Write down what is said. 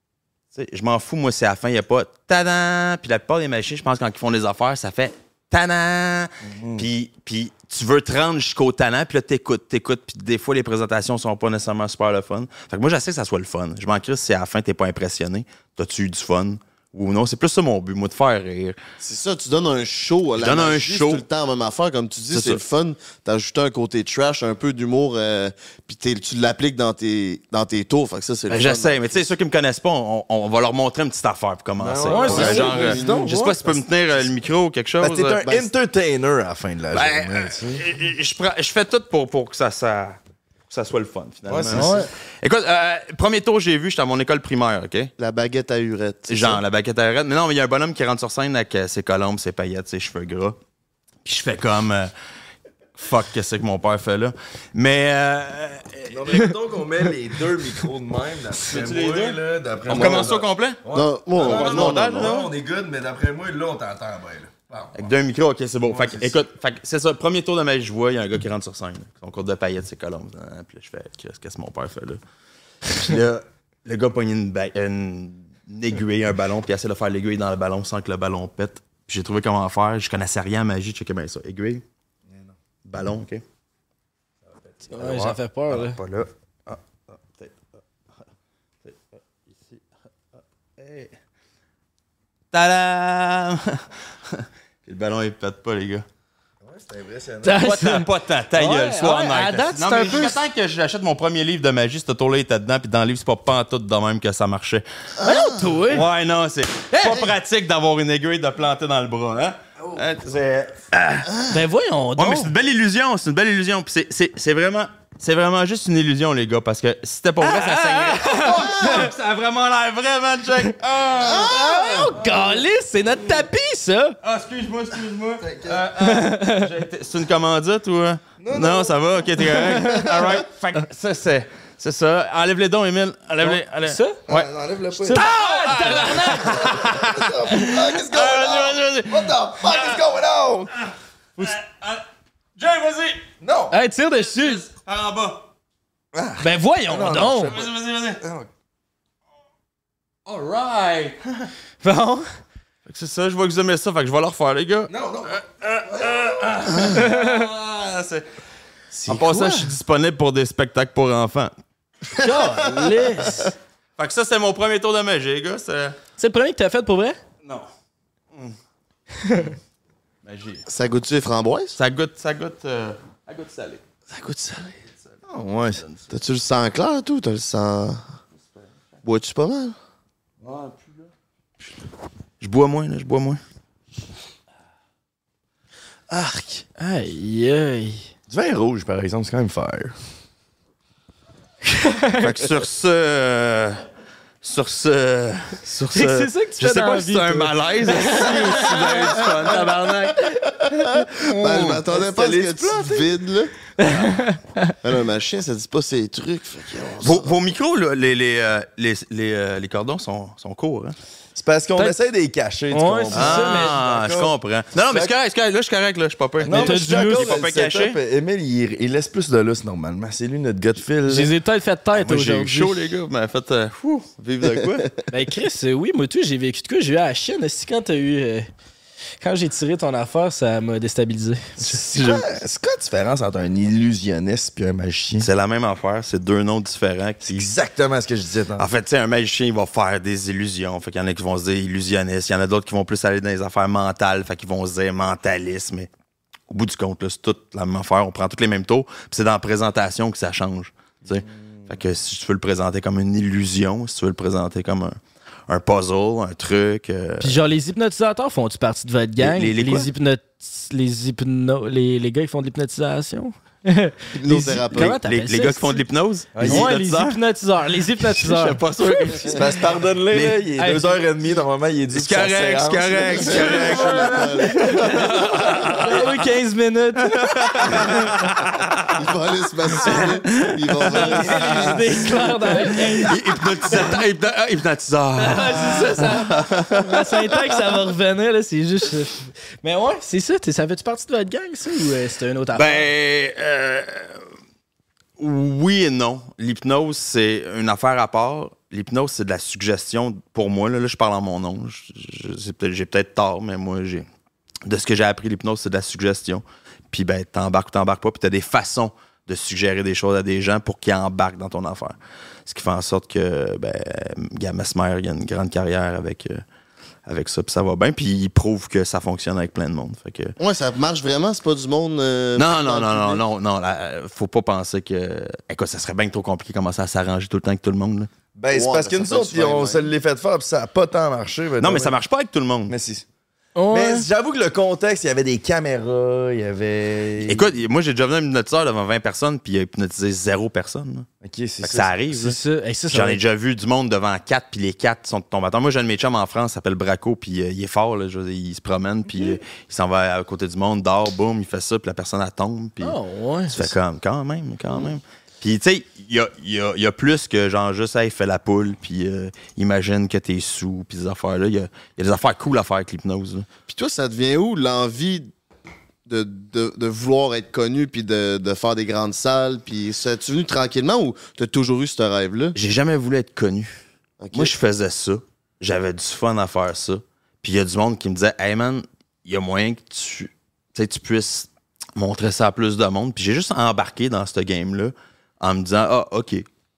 Tu sais, Je m'en fous, moi, c'est à la fin, il n'y a pas tadam! Puis la plupart des magiciens, je pense, quand ils font des affaires, ça fait tadam! Puis, puis tu veux te rendre jusqu'au talent, puis là, t'écoutes, t'écoutes, puis des fois, les présentations sont pas nécessairement super le fun. Fait que moi, j'essaie que ça soit le fun. Je m'en crisse si à la fin, t'es pas impressionné. T'as-tu eu du fun? Ou non, c'est plus ça mon but, moi, de faire rire. C'est ça, tu donnes un show. à La donne un magie, c'est show. tout le temps la même affaire. Comme tu dis, C'est c'est ça. le fun. T'ajoutes un côté trash, un peu d'humour, euh, puis t'es- tu l'appliques dans tes, dans tes tours. Fait que ça, c'est le Ben, fun. J'essaie, mais tu sais, ceux qui me connaissent pas, on, on- on va leur montrer une petite affaire pour commencer. Ben ouais, Ouais, c'est ça, genre, euh, dis donc, je sais ouais. pas si tu peux me tenir euh, le micro ou quelque chose. euh, T'es un ben, entertainer à la fin de la Ben, journée. euh, tu sais. je, je prends- je fais tout pour, pour que ça, ça, que ça soit le fun, finalement. Ouais, c'est Ouais. Écoute, euh, premier tour que j'ai vu, j'étais à mon école primaire, OK? La baguette à hurette. c'est Genre, ça? la baguette à arête. Mais non, mais il y a un bonhomme qui rentre sur scène avec euh, ses colombes, ses paillettes, ses cheveux gras. Puis je fais comme... euh, Fuck, qu'est-ce que mon père fait là? Mais euh, Non, mais mettons qu'on met les deux micros de même, d'après moi, là, d'après on commence ça au complet? Non, moi, on- non, non, non, non, montage, non. là. on est good, mais d'après moi, là, on t'entend bien, là. Avec deux micros, ok, c'est beau. Ouais, fait que, c'est écoute, fait que c'est ça, premier tour de ma je vois, il y a un gars qui rentre sur scène. là. Son cours de paillettes, c'est Colombe. hein, puis là, je fais, qu'est-ce qu'est-ce que mon père fait là? Puis là, le gars pogne une, ba- une- une aiguille, un ballon, puis il essaie de faire l'aiguille dans le ballon sans que le ballon pète. Puis j'ai trouvé comment faire, je connaissais rien en magie, checkais bien ça. Aiguille, Eh ballon, ok. Ouais, ça fait peur, là. Pas là. Ah, ah, peut-être, ah, ah, peut-être, ah, ici, ah, ah, Eh. hey. Tadam! Puis le ballon, il pète pas, les gars. Pas tant, pas tant, ta Ouais, gueule, sois ouais, à honnête. date, non, c'est un mais peu- jusqu'à temps que j'achète mon premier livre de magie, ce tour-là était dedans, puis dans le livre, c'est pas pantoute de même que ça marchait. Toi, Ouais, non, c'est pas pratique d'avoir une aiguille de planter dans le bras, hein? Oh! Hein, c'est- ben voyons Ouais, donc. mais c'est une belle illusion, c'est une belle illusion. Puis c'est- c'est c'est vraiment. C'est vraiment juste une illusion, les gars, parce que si c'était pas vrai, ça saignerait. ça a vraiment l'air vrai, man, Jack. Ah, Oh, calisse, c'est notre tapis, ça! Ah, excuse-moi, excuse-moi. Euh, euh, j'ai été- c'est une commandite ou. euh? Non, ça va, ok, t'es correct. All right. Fait que ça, c'est. C'est ça. Enlève les dons, Emile. Enlève les. Enlève. Ça? Ouais. Enlève le Ah, qu'est-ce qu'on Ah, vas-y, vas-y, vas-y. What the fuck is going on? Jack, vas-y. Non! Euh, Hey, tire dessus! Par en bas. Ben voyons Ah, donc! Vas-y, vas-y, vas-y. Bon, Fait que C'est ça, je vois que vous aimez ça, fait que je vais le refaire, les gars. Non, non! Ah, c'est- En passant, je suis disponible pour des spectacles pour enfants. calisse! Fait que ça, c'est mon premier tour de magie, les gars. C'est... Hmm. C'est le premier que t'as fait pour vrai? Non. magie. Ça goûte-tu les framboises? Ça goûte, ça goûte. euh, Ça goûte salé. Ça goûte ça. Ah ouais. T'as-tu le sang clair, tout? T'as le sang... Bois-tu pas mal? Je bois moins, là, je bois moins. Arc! Aïe, aïe. Du vin rouge, par exemple, c'est quand même faire. Fait que sur ce. euh, Sur ce. Sur ce. C'est ça que tu je fais sais dans pas la si vie, c'est un toi. malaise aussi ou si vous avez du fun, tabarnak. Ben, je m'attendais pas à ce C'était que tu te vides, là. Ben non, ma chienne, ça dit pas ses trucs. Fait qu'ils ont ça. Vos, vos micros, là, les, les, euh, les, les, euh, les cordons sont, sont courts. Hein? C'est parce qu'on Peut-être- essaie de les cacher, tu Ouais, comprends? c'est ça, mais- Ah, je comprends. Non, non, mais c'est correct, c'est correct. Là, je suis correct, là, je suis pas peur. Non, Mais t'as mais je suis du lousse, d'accord, il est pas le pas caché. setup, euh, Emile, il, il laisse plus de lustre normalement. C'est lui notre gars de fil. Je les ai peut-être fait tête Moi, j'ai eu aujourd'hui. chaud, les gars. Vous m'avez fait euh, fou, vivre de quoi? Ben Chris, euh, oui, moi tout, j'ai vécu de quoi? J'ai eu à la chienne aussi quand t'as eu. euh, quand j'ai tiré ton affaire, ça m'a déstabilisé. C'est quoi, c'est quoi la différence entre un illusionniste et un magicien? C'est la même affaire, c'est deux noms différents. qui- exactement ce que je disais tantôt. En fait, tu sais, un magicien, il va faire des illusions. Fait qu'il y en a qui vont se dire illusionniste. Il y en a d'autres qui vont plus aller dans les affaires mentales. Fait qu'ils vont se dire mentaliste. Mais au bout du compte, là, c'est toute la même affaire. On prend tous les mêmes taux. Puis c'est dans la présentation que ça change. tu sais. Fait que si tu veux le présenter comme une illusion, si tu veux le présenter comme un, un puzzle, un truc. euh, Puis genre, les hypnotisateurs font-tu partie de votre gang? Les- les- les quoi? hypnot... les, hypno... les, les gars qui font de l'hypnotisation? Hypnothérapeute. Comment les, t'appelles les ça, gars qui font de c'est- l'hypnose, les Ouais, les hypnotiseurs. hypnotiseurs. Les hypnotiseurs. pas sûr. que- C'est parce- pardonne-le, Mais- là, il est Hey. 2h30, normalement, il est dû C'est correct, c'est correct, c'est correct. Ah oui, 15 minutes. Ils vont aller se masturber. Ils vont faire- J'ai des clairs dans la gang. Hypnotisateur, hypno- ah, hypnotiseur. Ah, c'est ça, ça. Ah, C'est un temps que ça va revenir, là. C'est juste. euh, Mais ouais, c'est ça. t'es- Ça fait-tu partie de votre gang, ça? Ou euh, c'était un autre affaire? Ben, euh, oui et non. L'hypnose, c'est une affaire à part. L'hypnose, c'est de la suggestion pour moi. Là, Là, je parle en mon nom. Je- je- c'est peut-être- J'ai peut-être tort, mais moi, j'ai. De ce que j'ai appris, l'hypnose, c'est de la suggestion. Puis, ben, t'embarques ou t'embarques pas, puis t'as des façons de suggérer des choses à des gens pour qu'ils embarquent dans ton affaire. Ce qui fait en sorte que, ben, Gam Mesmer, il a une grande carrière avec, euh, avec ça, puis ça va bien. Puis, il prouve que ça fonctionne avec plein de monde. Fait que, Ouais, ça marche vraiment, c'est pas du monde. euh, non, dans le non, non, non, public. non, non, là, faut pas penser que. Écoute, ça serait bien que trop compliqué de commencer à s'arranger tout le temps avec tout le monde. là. Ben, c'est Ouais, parce ben, que ça nous fait du autres, soin, on ouais. se l'est fait faire, puis ça n'a pas tant marché. ben, Non, mais ouais. ça marche pas avec tout le monde. Mais si. Ben, Ouais. Mais j'avoue que le contexte, il y avait des caméras, il y avait. Écoute, moi j'ai déjà venu un hypnotiseur devant 20 personnes, puis il a hypnotisé zéro personne. là. Ok, c'est ça. Fait que ça arrive. C'est là. ça. Hey, ça, ça J'en va ai être- déjà vu du monde devant quatre, puis les quatre sont tombés. Attends, moi j'ai un de mes chums en France, s'appelle Braco, puis euh, il est fort, là, je veux dire, il se promène, puis euh, il s'en va à côté du monde, dort, boum, il fait ça, puis la personne elle tombe, puis Ah, ouais. tu fais comme quand même, quand même. Puis tu sais, il y a, il y a- il y a plus que genre juste hey, fais la poule, puis euh, imagine que t'es sous, puis des affaires là. Il y a, il y a des affaires cool à faire avec l'hypnose. là. Puis toi, ça devient où l'envie de, de, de vouloir être connu puis de, de faire des grandes salles? Puis ça tu venu tranquillement ou t'as toujours eu ce rêve-là? J'ai jamais voulu être connu. Ok. Moi, je faisais ça. J'avais du fun à faire ça. Puis il y a du monde qui me disait, hey man, il y a moyen que tu, tu sais, tu puisses montrer ça à plus de monde. Puis j'ai juste embarqué dans ce game-là en me disant, ah, OK,